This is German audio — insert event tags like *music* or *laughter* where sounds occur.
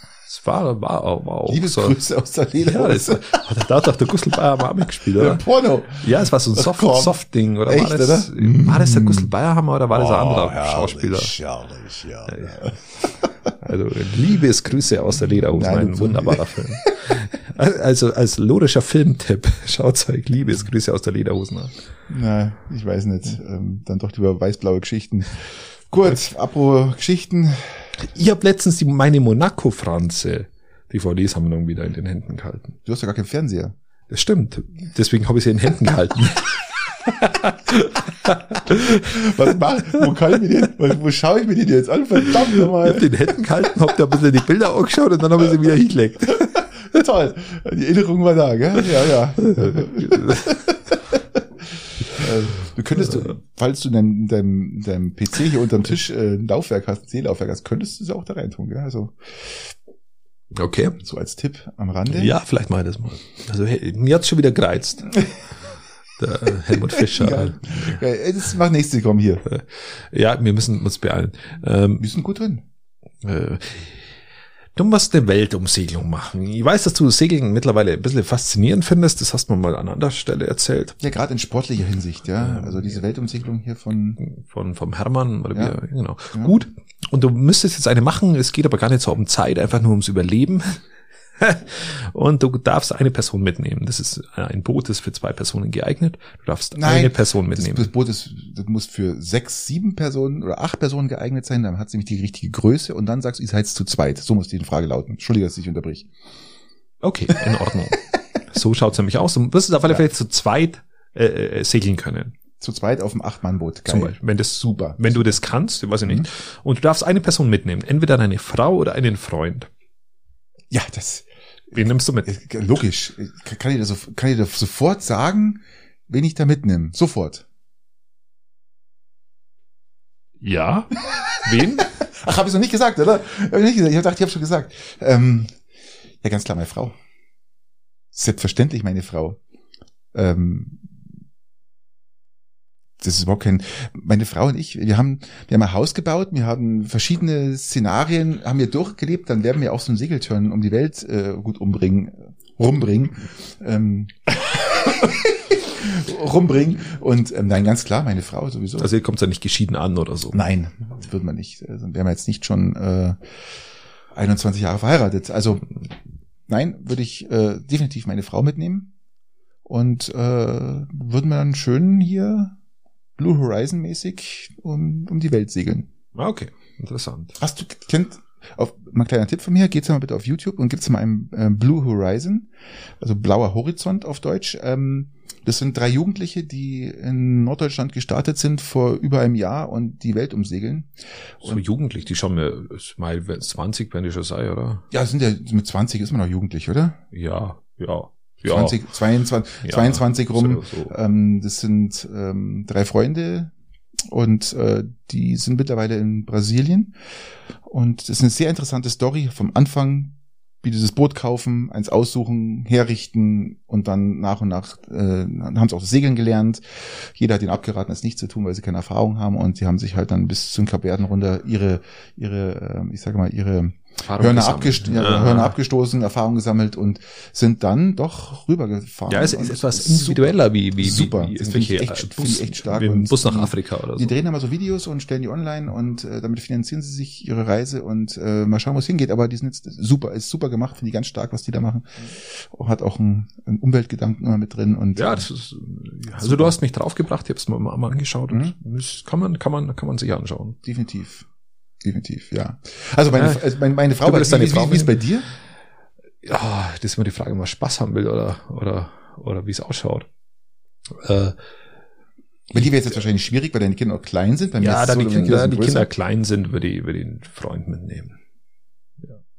Es war, war, auch- war auch so. Liebesgrüße aus der Leder. Ja, das, hat- da hat doch der Gustl-Bayer mal mitgespielt, ein oder? Porno. Ja, es war so ein Soft, komm. Soft-Ding, oder? war, Echt, das, oder? Mm. war das der Gustl Bayerhammer oder war das ein anderer Oh, herrlich, Schauspieler? Herrlich, ja. Also Liebesgrüße aus der Lederhose, Nein, ein du- wunderbarer *laughs* Film. Also als logischer Filmtipp, *laughs* schaut euch Liebesgrüße aus der Lederhosen an. Na, ich weiß nicht. Ähm, dann doch lieber weißblaue Geschichten. Kurz, apropos Geschichten. Ich habe letztens die, meine Monaco-Franze, DVDs haben wir nun wieder in den Händen gehalten. Du hast ja gar keinen Fernseher. Das stimmt. Deswegen habe ich sie in den Händen *laughs* gehalten. Was mach, wo kann ich mir den, wo, wo schaue ich mir den jetzt an? Verdammt Ich habe *laughs* nochmal. den in den Händen gehalten, habe da ein bisschen die Bilder angeschaut und dann habe ich sie wieder hingelegt. *laughs* Toll. Die Erinnerung war da, gell? Ja, ja. Äh, Du könntest, du, falls du dein, dein, dein PC hier unterm Tisch äh, ein Laufwerk hast, ein C-Laufwerk hast, könntest du es auch da reintun, gell? Also, Okay. so als Tipp am Rande. Ja, vielleicht mal das mal. Also hey, mir hat's schon wieder *laughs* gereizt. Der äh, Helmut Fischer. Geil. Geil. Ey, Das Äh, macht nächste kommen hier. ja, wir müssen uns beeilen. Ähm, Wir sind gut drin. äh, du musst eine Weltumsegelung machen. Ich weiß, dass du Segeln mittlerweile ein bisschen faszinierend findest. Das hast du mir mal an anderer Stelle erzählt. Ja, gerade in sportlicher Hinsicht, ja. Also diese Weltumsegelung hier von Von, vom Hermann oder wie, Ja. Mhm. er- genau. Ja. Gut. Und du müsstest jetzt eine machen. Es geht aber gar nicht so um Zeit, einfach nur ums Überleben. *laughs* Und du darfst eine Person mitnehmen. Das ist ein Boot, das ist für zwei Personen geeignet. Du darfst Nein, eine Person Das, mitnehmen. das Boot ist, das muss für sechs, sieben Personen oder acht Personen geeignet sein, dann hat es nämlich die richtige Größe und dann sagst du, ihr seid zu zweit. So muss die Frage lauten. Entschuldige, dass ich unterbrich. Okay, in *laughs* Ordnung. so schaut's nämlich aus. Du wirst es auf alle Ja. Fälle zu zweit äh, äh, segeln können. Zu zweit auf dem Acht-Mann-Boot. Geil. Zum Beispiel, wenn das super, wenn du das kannst, ich weiß ich nicht. Mhm. Und du darfst eine Person mitnehmen, entweder deine Frau oder einen Freund. Ja, das Wen nimmst du mit? ist logisch. Ich Kann dir das, so- kann dir das sofort sagen, wen ich da mitnehme. Sofort. Ja. *laughs* Wen? Ach, habe ich noch nicht gesagt, oder? Hab ich nicht gesagt. Ich hab gedacht, ich habe schon gesagt. Ähm, ja, ganz klar, meine Frau. Selbstverständlich meine Frau. Ähm, das ist überhaupt kein. Meine Frau und ich, wir haben, wir haben ein Haus gebaut, wir haben verschiedene Szenarien, haben wir durchgelebt, dann werden wir auch so einen Segeltörn um die Welt äh, gut umbringen, rumbringen. Ähm, *laughs* rumbringen. Und ähm, nein, ganz klar, meine Frau sowieso. Also ihr kommt ja nicht geschieden an oder so. Nein, das würde man nicht. Also wären wir jetzt nicht schon äh, 21 Jahre verheiratet. Also nein, würde ich äh, definitiv meine Frau mitnehmen. Und äh, würden wir dann schön hier Blue Horizon mäßig um, um die Welt segeln. Ah, Okay, interessant. Hast du kennt auf mal ein kleiner Tipp von mir, geht's mal bitte auf YouTube und gibt's mal einen äh, Blue Horizon, also blauer Horizont auf Deutsch. Ähm, das sind drei Jugendliche, die in Norddeutschland gestartet sind vor über einem Jahr und die Welt umsegeln. So jugendlich, die schauen mir mal 20, wenn ich schon sei, oder? Ja, sind ja mit 20 ist man noch jugendlich, oder? Ja, ja. ja. 20, 22, Ja. 22 rum. So, so. Ähm, das sind ähm, drei Freunde und äh, die sind mittlerweile in Brasilien. Und das ist eine sehr interessante Story vom Anfang wie dieses Boot kaufen, eins aussuchen, herrichten und dann nach und nach äh, haben sie auch das Segeln gelernt. Jeder hat ihnen abgeraten, es nicht zu tun, weil sie keine Erfahrung haben und sie haben sich halt dann bis zum Kapverden runter ihre, ihre, äh, ich sage mal, ihre Erfahrung Hörner, gesammelt. abgesto ja. Ja. Hörner abgestoßen, Erfahrung gesammelt und sind dann doch rübergefahren. Ja, es ist Und etwas super. individueller wie, wie, Super. wie, wie Das finde ich irgendwelche, echt- äh, finde ich echt stark, Wie ein wenn's Bus nach die- Afrika oder Die so. drehen dann mal so Videos und stellen die online und äh, damit finanzieren sie sich ihre Reise und äh, mal schauen, wo es hingeht. Aber die sind jetzt super, ist super gemacht, finde ich ganz stark, was die da machen. Hat auch einen, einen Umweltgedanken immer mit drin und Ja, das ist, ja, also du hast mich draufgebracht, ich hab's mir mal, mal angeschaut und das kann man, kann man, kann man sich anschauen. definitiv. Definitiv, ja. Also meine, Ja. also meine, meine Frau, Du bist wie, deine wie, Frau wie ist bei dir? Ja, das ist immer die Frage, ob man Spaß haben will oder, oder, oder wie es ausschaut. Äh, Bei dir wäre es jetzt wahrscheinlich schwierig, weil deine Kinder auch klein sind. Bei mir ist ja, es da so, die meine Kinder, sind die größer. Kinder klein sind, würde ich, würde ich einen Freund mitnehmen. Ja,